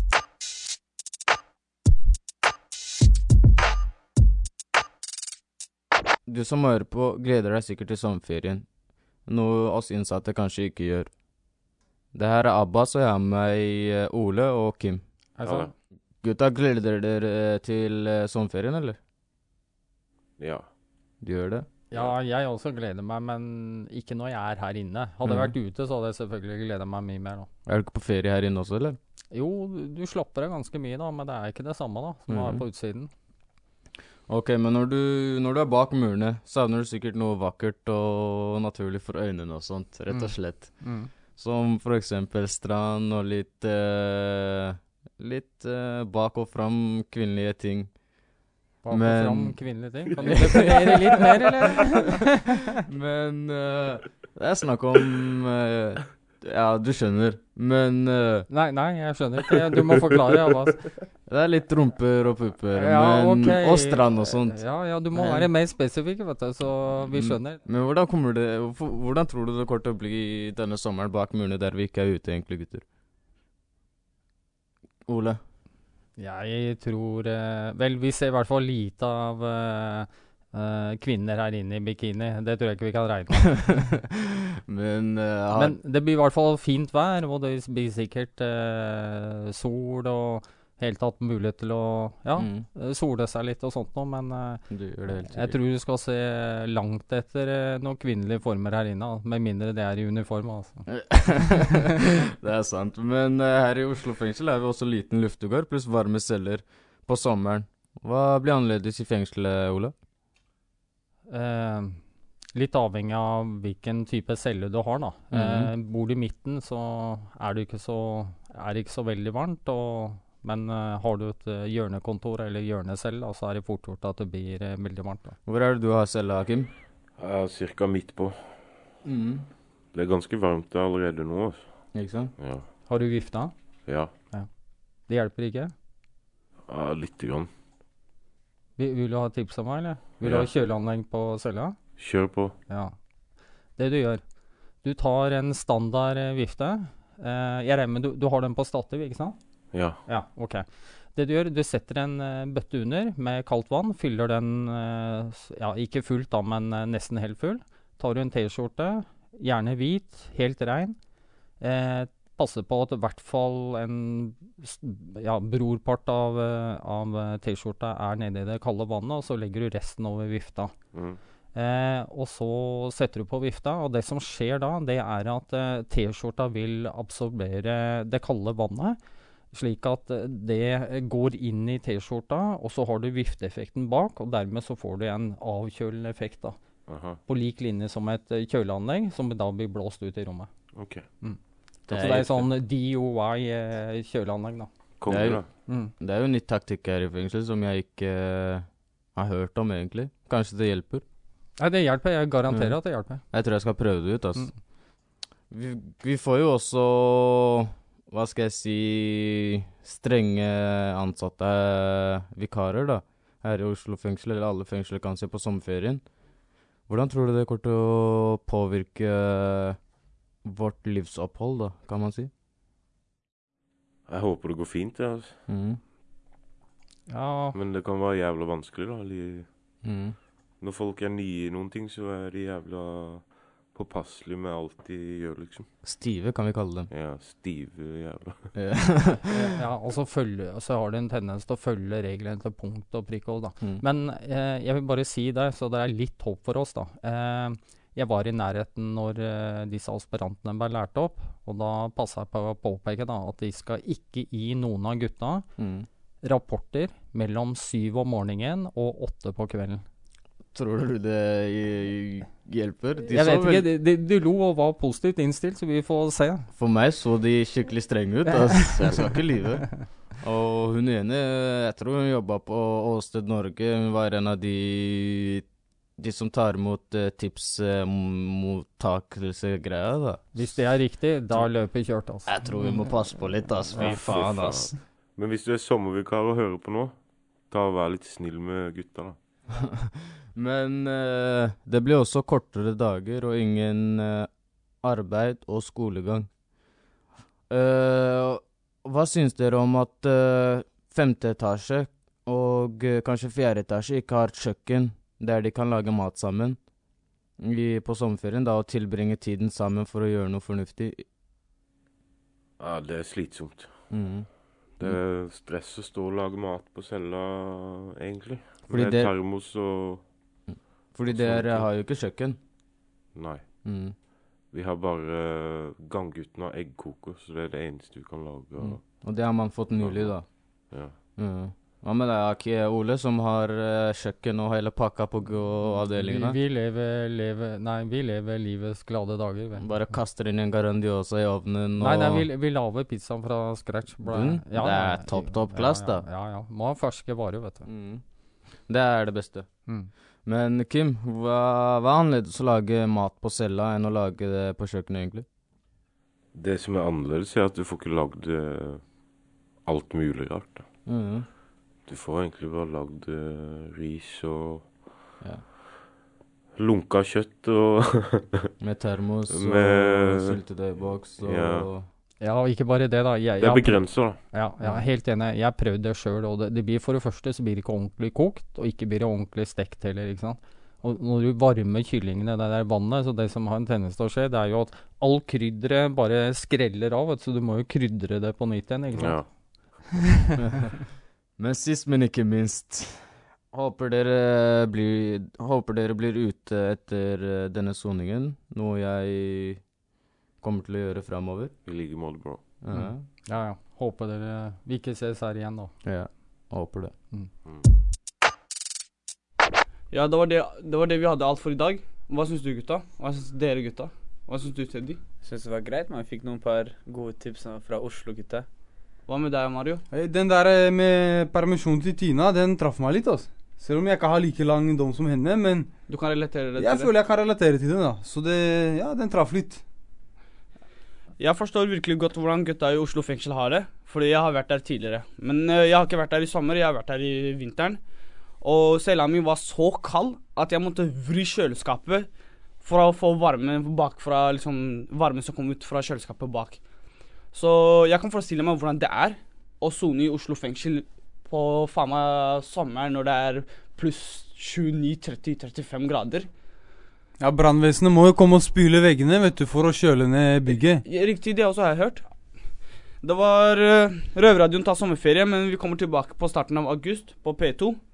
Du som hører på, gleder deg sikkert til sommerferien, noe oss innsatte kanskje ikke gjør. Det her er Abbas, og jeg har med meg eh, Ole og Kim. Hei sann. Gutta, gleder dere til eh, sommerferien, eller? Ja. Du gjør det? Ja, jeg også gleder meg, men ikke når jeg er her inne. Hadde jeg vært ute, så hadde jeg selvfølgelig gleda meg mye mer. da. Er du ikke på ferie her inne også, eller? Jo, du- slapper av ganske mye, da, men det er ikke det samme da, som mm. Mhm. være på utsiden. Ok, men når du, når du er bak murene, savner du sikkert noe vakkert og naturlig for øynene og sånt, rett og Mm. slett. Mm. Som for eksempel strand og litt eh, Litt eh, bak og fram kvinnelige ting. Bak og fram kvinnelige ting. Kan du definere litt mer, eller? Men eh, det er snakk om eh, Ja, du skjønner. Men uh, Nei, nei, jeg skjønner ikke. Du må forklare, Abbas. Det er litt rumper og pupper. Ja, men, okay. Og strand og sånt. Ja, ja, du må være mer spesifikk, vet du, så vi Mm, skjønner. Men hvordan kommer det Hvordan tror du det kommer til å bli denne sommeren bak murene der vi ikke er ute, egentlig, gutter? Ole? Jeg tror eh, Vel, vi ser i hvert fall lite av eh, eh, kvinner her inne i bikini. Det tror jeg ikke vi kan regne med. Men, uh, Men det blir i hvert fall fint vær, og det blir sikkert uh, sol og helt tatt mulighet til å ja, Mm. sole seg litt og sånt noe, men jeg tror du skal se langt etter noen kvinnelige former her inne, med mindre det er i uniform, altså. det er sant. Men her i Oslo fengsel er vi også liten luftegård pluss varme celler på sommeren. Hva blir annerledes i fengselet, Ole? Eh, litt avhengig av hvilken type celle du har, da. Mhm. Eh, bor du i midten, så er det ikke så, er det ikke så veldig varmt. Og, men eh, har du et eh, hjørnekontor eller hjørnecelle, så er det fort gjort at det blir eh, veldig varmt. Da. Hvor er det du har cella, Kim? Ja, Cirka midt på. Mm. Det er ganske varmt allerede nå. altså. Ikke sant? Ja. Har du vifta? Ja. Det hjelper ikke? ja lite grann. Vil, vil du ha tips av meg, eller? Vil du Ja. ha kjøleanlegg på cella? Kjør på. Ja. Det du gjør Du tar en standard eh, vifte. Eh, jeg regner med du, du har den på stativ, ikke sant? Ja. Ja, ok. Det du gjør, du setter en eh, bøtte under med kaldt vann. Fyller den eh, ja, ikke fullt, da, men nesten helt full. Tar du en T-skjorte, gjerne hvit, helt rein. Eh, passer på at i hvert fall en ja, brorpart av, eh, av eh, T-skjorta er nede i det kalde vannet, og så legger du resten over vifta. Mm. Eh, og så setter du på vifta, og det som skjer da, det er at eh, T-skjorta vil absorbere det kalde vannet, slik at eh, det går inn i T-skjorta, og så har du vifteeffekten bak, og dermed så får du en avkjølende effekt da. Aha. På lik linje som et kjøleanlegg, som da blir blåst ut i rommet. Ok. Mm. Det er, altså det er sånn DOY eh, da. Det er, jo, Mm. det er jo nytt taktikk her i fengsel som jeg ikke uh, har hørt om, egentlig. Kanskje det hjelper? Nei, det hjelper. Jeg garanterer Mm. at det hjelper. Jeg tror jeg skal prøve det ut, altså. Mm. Vi, vi får jo også Hva skal jeg si Strenge ansatte vikarer, da. Her i Oslo fengsel, eller alle fengsler kan se på sommerferien. Hvordan tror du det kommer til å påvirke vårt livsopphold, da, kan man si? Jeg håper det går fint. Ja. altså. Mm. Ja. Men det kan være jævla vanskelig, da. Eller, Mm. Når folk er nye i noen ting, så er de jævla påpasselige med alt de gjør, liksom. Stive, kan vi kalle dem. Ja, stive jævla. Ja. og så, følge, så har de en tendens til å følge reglene til punkt og prikk òg, da. Mm. Men eh, jeg vil bare si det, så det er litt håp for oss, da. Eh, jeg var i nærheten når uh, disse aspirantene ble lært opp, og da passa jeg på å påpeke da, at de skal ikke gi noen av gutta Mm. rapporter mellom syv om morgenen og åtte på kvelden. Tror du det hjelper? De jeg vet ikke, de, de lo og var positivt innstilt, så vi får se. For meg så de skikkelig strenge ut. Altså, Jeg skal ikke lyve. Og hun ene, jeg tror hun jobba på Åsted Norge. Hun var en av de de som tar imot uh, tipsmottakelsegreia, da. Hvis det er riktig, da løper kjørt, altså. Jeg tror vi må passe på litt, ass. Fy Ja, faen, ass. Men hvis du er sommervikar og hører på nå, da vær litt snill med gutta, da. Men uh, det blir også kortere dager og ingen uh, arbeid og skolegang. Eh, hva syns dere om at eh, femte etasje og eh, kanskje fjerde etasje ikke har kjøkken der de kan lage mat sammen i, på sommerferien, da, og tilbringe tiden sammen for å gjøre noe fornuftig? Ja, det er slitsomt. Mhm. Det er stress å stå og lage mat på cella, egentlig. Fordi Med det- termos og Fordi dere har jo ikke kjøkken. Nei. Mhm. Vi har bare Ganggutten har eggkoker, så det er det eneste vi kan lage. Mm. Og det har man fått nylig, da. Ja. Mhm. Hva med deg, Aki Ole, som har eh, kjøkken og hele pakka på Vi, gå-avdelingen? vi, lever, lever, nei, vi lever livets glade dager. Vet. Bare kaster inn en Garandiosa i ovnen og Nei, nei, vi, vi lager pizzaen fra scratch. Bla- ja, Det er topp, topp klass, ja, da. Ja, ja. Må ha ferske varer, vet du. Mm. Det er det beste. Mm. Men Kim, hva, hva er annerledes å lage mat på cella enn å lage det på kjøkkenet, egentlig? Det som er annerledes, er at du får ikke lagd eh, alt mulig rart. da. Mhm. Du får egentlig bare lagd eh, ris og Ja. lunka kjøtt og Med termos og syltetøyboks og Ja. Ja, og ikke bare det, da. Jeg, Det er begrenset, da. Ja, er helt enig. Jeg har prøvd det sjøl, og det, det blir for det første så blir det ikke ordentlig kokt, og ikke blir det ordentlig stekt heller, ikke sant. Og når du varmer kyllingene i det der vannet, så det som har en tendens til å skje, det er jo at all krydderet bare skreller av, vet du, så du må jo krydre det på nytt igjen, ikke sant. Men sist, men ikke minst Håper dere blir, håper dere blir ute etter eh, denne soningen, noe jeg kommer til å gjøre framover. I like måte, bro. Ja. Mm. Ja, ja. Håper dere vi ikke ses her igjen, da. ja. Håper det. Mm. Ja, det var det, det var det vi hadde alt for i dag. Hva syns du, gutta? Hva syns dere, gutta? Hva syns du, Teddy? Syns det var greit, men jeg fikk noen par gode tips fra Oslo-gutta. Hva med deg, Mario? Den der eh, med permisjonen til Tina, den traff meg litt, altså. Selv om jeg ikke har like lang dom som henne, men Du kan relatere det til jeg det? føler jeg kan relatere til den, da. Så det Ja, den traff litt. Jeg forstår virkelig godt hvordan gutta i Oslo fengsel har det, fordi jeg har vært der tidligere. Men øh, jeg har ikke vært der i sommer, jeg har vært der i vinteren. Og cella mi var så kald at jeg måtte vri kjøleskapet for å få varme bak fra liksom, varmen som kom ut fra kjøleskapet bak. Så jeg kan forestille meg hvordan det er å sone i Oslo fengsel på faen meg sommeren når det er pluss 29-30-35 grader. Ja, Brannvesenet må jo komme og spyle veggene vet du, for å kjøle ned bygget. Riktig, det også har jeg hørt. Det var uh, Røverradioen tar sommerferie, men vi kommer tilbake på starten av august på P2.